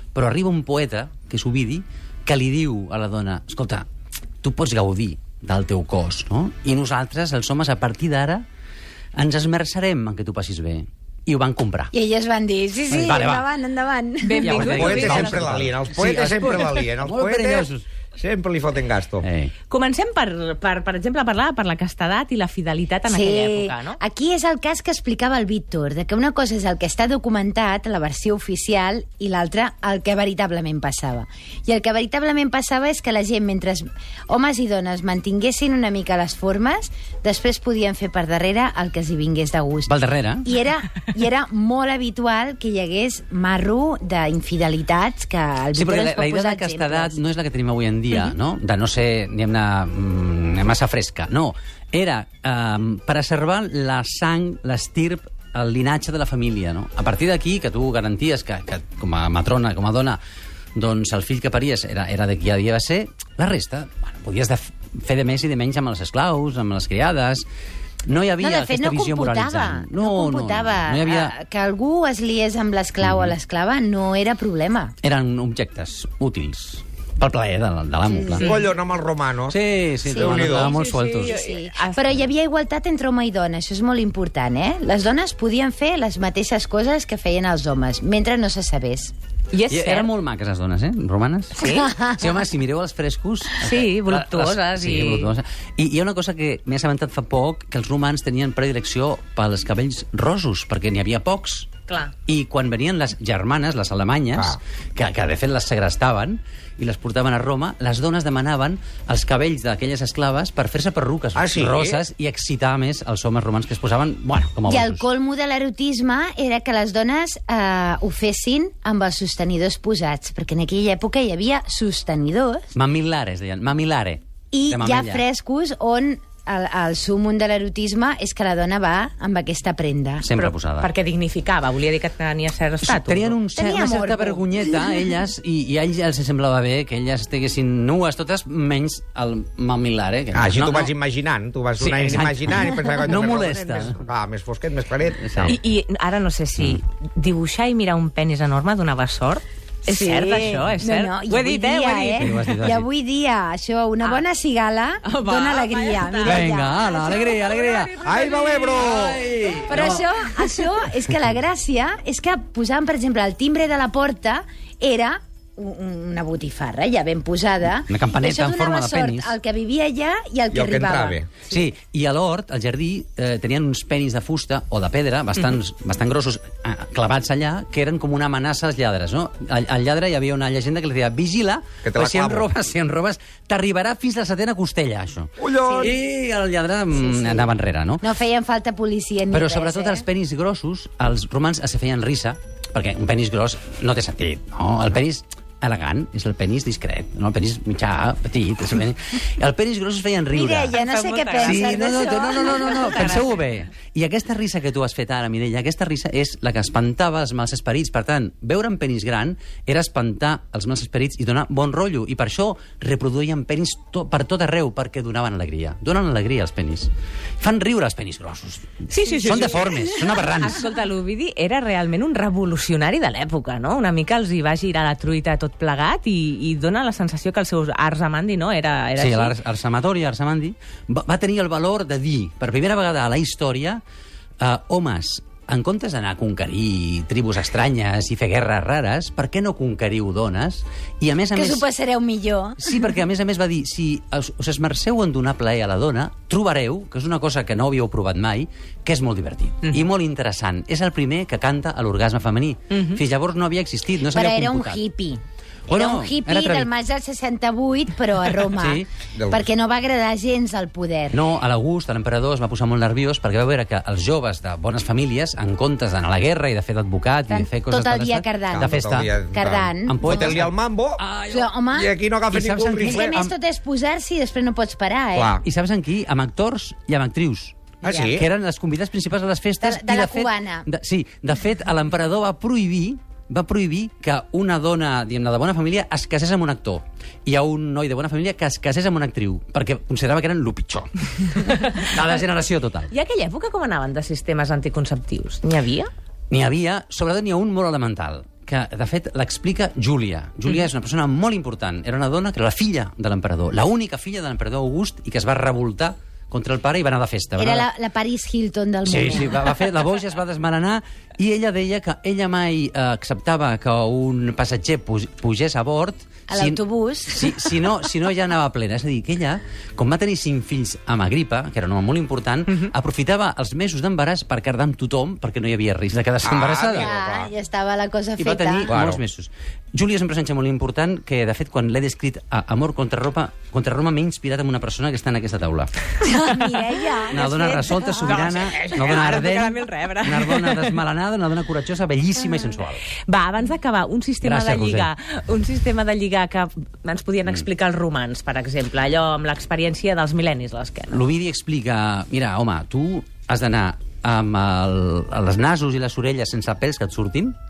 Però arriba un poeta, que és Ovidi, que li diu a la dona, escolta, tu pots gaudir del teu cos, no? I nosaltres, els homes, a partir d'ara, ens esmerçarem en que tu passis bé. I ho van comprar. I elles van dir, sí, sí, Vale, va. endavant, endavant. Benvingut, Els Llavors, poetes vinga. sempre l'alien, els poetes sempre l'alien, els Molt poetes perillosos. sempre li foten gasto. Eh. Comencem, per, per, per exemple, a parlar per la castedat i la fidelitat en aquella època, no? Aquí és el cas que explicava el Víctor, de que una cosa és el que està documentat, la versió oficial, i l'altra el que veritablement passava. I el que veritablement passava és que la gent, mentre homes i dones mantinguessin una mica les formes, després podien fer per darrere el que els hi vingués de gust. Pel darrere. I era, I era molt habitual que hi hagués marro d'infidelitats que el Sí, Víctor perquè la, ens pot la idea de posar castedat exemples. Mhm. no és la que tenim avui en dia, no? De no ser, diguem-ne, mm, massa fresca. No, era eh, preservar la sang, l'estirp, el linatge de la família, no? A partir d'aquí, que tu garanties que, que com a matrona, com a dona, doncs el fill que paries era, era de qui havia de ser, la resta, bueno, podies de fer de més i de menys amb els esclaus, amb les criades... No hi No, havia de fet, no aquesta visió computava. moralitzant. No, no computava. No, no, no hi havia... Eh, Que algú es liés amb l'esclau o l'esclava no era problema. eren objectes útils pel plaer de, de l'amo, clar. Un collon amb els romanos. Sí, Sí. sí, sí. Van Déu-n'hi-do. quedar molt Sí, sí, sueltos. jo- Sí. Ah, Però hi havia igualtat entre home i dona, això és molt important, eh? Les dones podien fer les mateixes coses que feien els homes, mentre no se sabés. I és I cert. eren molt maques les dones, eh? Romanes. Sí? Ah. Sí, home, si mireu els frescos... Sí, voluptuoses Les- Sí, i- voluptuoses. I hi ha una cosa que m'he assabentat fa poc, que els romans tenien predilecció pels cabells rosos, perquè n'hi havia pocs. Clar. I quan venien les germanes, les alemanyes, Ah. que, que de fet les segrestaven i les portaven a Roma, les dones demanaven els cabells d'aquelles esclaves per fer-se perruques Ah, sí? roses i excitar més els homes romans que es posaven, bueno, com a I el bojos. colmo de l'erotisme era que les dones eh, ho fessin amb els sostenidors posats, perquè en aquella època hi havia sostenidors Mamilares, deien. Mamilare. I De hi ha mamella. frescos on el, el súmum de l'erotisme és que la dona va amb aquesta prenda. Sempre posada. Perquè dignificava, volia dir que tenia cert estatus. Tenien un cer, Tenia una certa morbo. vergonyeta, elles, i, i a ells els semblava bé que elles estiguessin nues totes, menys el mamilare. Que Ah, així t'ho vas imaginant, t'ho vas Sí, donar exacte. imaginant i pensar que... No més molesta. rodonet, Més, ah, més fosquet, més claret. Sí. Mm. I, I ara no sé si dibuixar i mirar un penis enorme donava sort. És cert, això, és cert. No, no, i ho he avui dit, eh? Ho he dia, dit. Sí, ho has dit, ho has I dit. avui dia, això, una bona cigala Ah, va, dona va, alegria. ja està. Ah, Mireia. Vinga, ala, alegria, alegria. Ai, va l'Ebro! Però això, això és que la gràcia és que posàvem, per exemple, el timbre de la porta era un- una botifarra ja ben posada. Una campaneta Això en donava forma de sort penis. al que vivia allà i al que I el que arribava. entrava. Sí, i a l'hort, al jardí, eh, tenien uns penis de fusta o de pedra bastants, bastant grossos eh, clavats allà, que eren com una amenaça als lladres, no? Al, al lladre hi havia una llegenda que li deia vigila, Que te la si em clavo." robes, si em robes, t'arribarà fins la setena costella, això. Collons! I el lladre sí, sí. anava enrere, no? No feien falta policia ni Però res, sobretot eh? els penis grossos, els romans se feien risa, perquè un penis gros no té sentit, no? El penis elegant és el penis discret, no? El penis mitjà, petit, és el penis... El penis gros es feien riure. Mireia, Em no fa sé què molta Sí, gràcia. penses no, no, d'això. no, no, no, no, no. penseu-ho bé. I aquesta risa que tu has fet ara, Mireia, aquesta risa és la que espantava els mals esperits. Per tant, veure un penis gran era espantar els mals esperits i donar bon rotllo. I per això reproduïen penis to per tot arreu, perquè donaven alegria. Donen alegria als penis. Fan riure els penis grossos. Sí, sí, sí, són sí, sí. deformes, són aberrants. Escolta, l'Ovidi era realment un revolucionari de l'època, no? Una mica els hi va girar la truita tot plegat i, i dona la sensació que els seus arts amandi, no? Era, era Sí, així. l'Ars- Arsamatoria, Arsamandi, va, va tenir el valor de dir, per primera vegada a la història, eh, homes, en comptes d'anar a conquerir tribus estranyes i fer guerres rares, per què no conqueriu dones? I a més a Que més... s'ho passareu millor. Sí, perquè a més a més va dir, si us, us esmerceu en donar plaer a la dona, trobareu, que és una cosa que no havíeu provat mai, que és molt divertit Mhm. mm. i molt interessant. És el primer que canta a l'orgasme femení. Mm -hmm. Fins llavors no havia existit, no Mhm. però s'havia era un computat. hippie. Bueno, Era un era hippie atrevit. del maig del 68, però a Roma. Sí, del- Perquè no va agradar gens al poder. No, a l'August, a l'emperador, es va posar molt nerviós perquè va veure que els joves de bones famílies, en comptes d'anar a la guerra i de fer d'advocat i Tant, de fer coses... tot el de dia l'estat, cardant. De festa. Cardant. Em pot- Foten-li el mambo Ai, Però, home, i aquí no agafa I saps ningú en un quin- és que a rifle. més tot és posar-s'hi i després no pots parar, eh? Clar. I saps en qui? Amb actors i amb actrius. Ah, sí? Que eren les convidades principals de les festes. De- de i la fet, cubana. De, sí, de fet, a l'emperador va prohibir va prohibir que una dona, diguem de bona família es casés amb un actor i a un noi de bona família que es casés amb una actriu, perquè considerava que eren lo pitjor. de la generació total. I a aquella època com anaven de sistemes anticonceptius? N'hi havia? N'hi havia, sobretot n'hi ha un molt elemental, que de fet l'explica Júlia. Júlia Mm. és una persona molt important. Era una dona que era la filla de l'emperador, la única filla de l'emperador August i que es va revoltar contra el pare i va anar de festa. Va Era la, anar de- la Paris Hilton del Sí, moment. sí, va, va fer, la boja es va desmaranar i ella deia que ella mai eh, acceptava que un passatger pu- pugés a bord... A l'autobús. Si, si, no, si no ja anava plena. És a dir, que ella, com va tenir cinc fills amb Agripa, que era un home molt important, Mhm. aprofitava els mesos d'embaràs per quedar amb tothom, perquè no hi havia risc de quedar-se Ah, embarassada. mira. Ja, va. ja estava la cosa I feta. va tenir Claro. molts mesos. Júlia és un personatge molt important que, de fet, quan l'he descrit a Amor contra, Ropa, contra Roma, m'he inspirat en una persona que està en aquesta taula. Mireia, Ah, Una dona resolta, sobirana, una ara dona em tocarà a ardent, mi el rebre. Ah. una dona desmalanada, una dona coratjosa, bellíssima i sensual. Va, abans d'acabar, un sistema Gràcies, Mm. de lligar, un sistema de lligar que ens podien explicar els romans, per exemple, allò amb l'experiència dels mil·lennis a l'esquena. L'Ovidi explica, mira, home, tu has d'anar amb el, els nasos i les orelles sense pèls que et surtin,